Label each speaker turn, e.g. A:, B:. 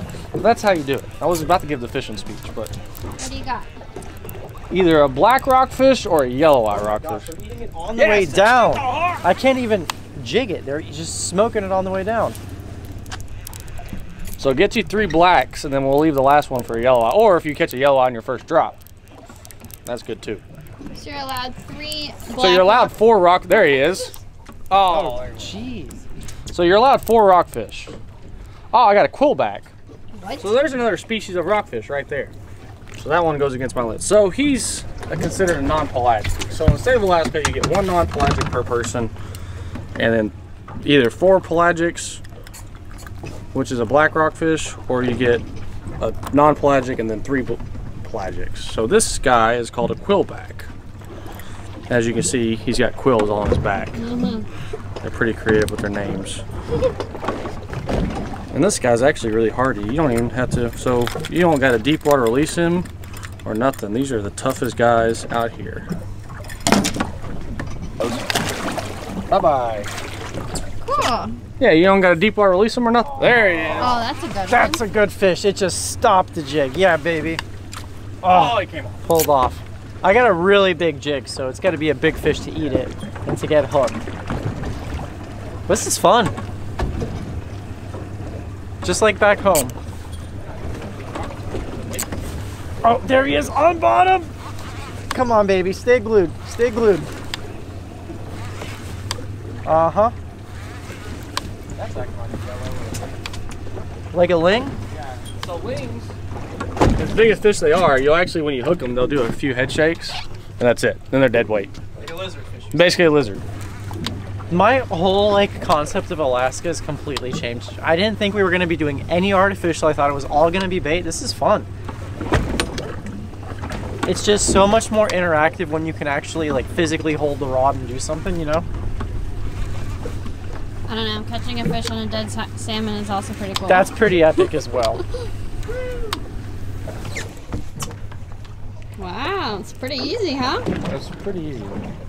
A: that's how you do it. I was about to give the fishing speech, but
B: What do you got?
A: either a black rockfish or a yellow eye rockfish.
C: On the way down. I can't even jig it. They're just smoking it on the way down.
A: So get you three blacks, and then we'll leave the last one for a yellow eye. Or if you catch a yellow eye on your first drop, that's good too.
B: So you're allowed three.
A: So you're allowed four rock. There he is. Oh, oh,
C: Jeez.
A: so you're allowed four rockfish. Oh, I got a quillback.
B: What?
A: So there's another species of rockfish right there. So that one goes against my list. So he's a considered a non-pelagic. So in the state of Alaska, you get one non-pelagic per person, and then either four pelagics, which is a black rockfish, or you get a non-pelagic and then three pelagics. So this guy is called a quillback. As you can see, he's got quills on his back. Mm-hmm. They're pretty creative with their names. And this guy's actually really hardy. You don't even have to, so you don't got to deep water release him or nothing. These are the toughest guys out here. Bye bye.
B: Cool.
A: Yeah, you don't got to deep water release him or nothing. There he is.
B: Oh, that's a good
C: That's
B: one.
C: a good fish. It just stopped the jig. Yeah, baby.
A: Oh, oh, he came off.
C: Pulled off. I got a really big jig, so it's got to be a big fish to eat it and to get hooked. This is fun. Just like back home. Oh, there he is on bottom. Come on, baby. Stay glued. Stay glued. Uh huh.
A: That's like a.
C: Like a ling? Yeah.
A: So lings, as big as fish they are, you'll actually, when you hook them, they'll do a few head shakes, and that's it. Then they're dead weight.
C: Like a lizard fish.
A: Basically a lizard.
C: My whole like concept of Alaska has completely changed. I didn't think we were going to be doing any artificial. I thought it was all going to be bait. This is fun. It's just so much more interactive when you can actually like physically hold the rod and do something, you know?
B: I don't know. Catching a fish on a dead salmon is also pretty cool.
C: That's pretty epic as well.
B: wow. It's pretty easy, huh?
A: It's pretty easy.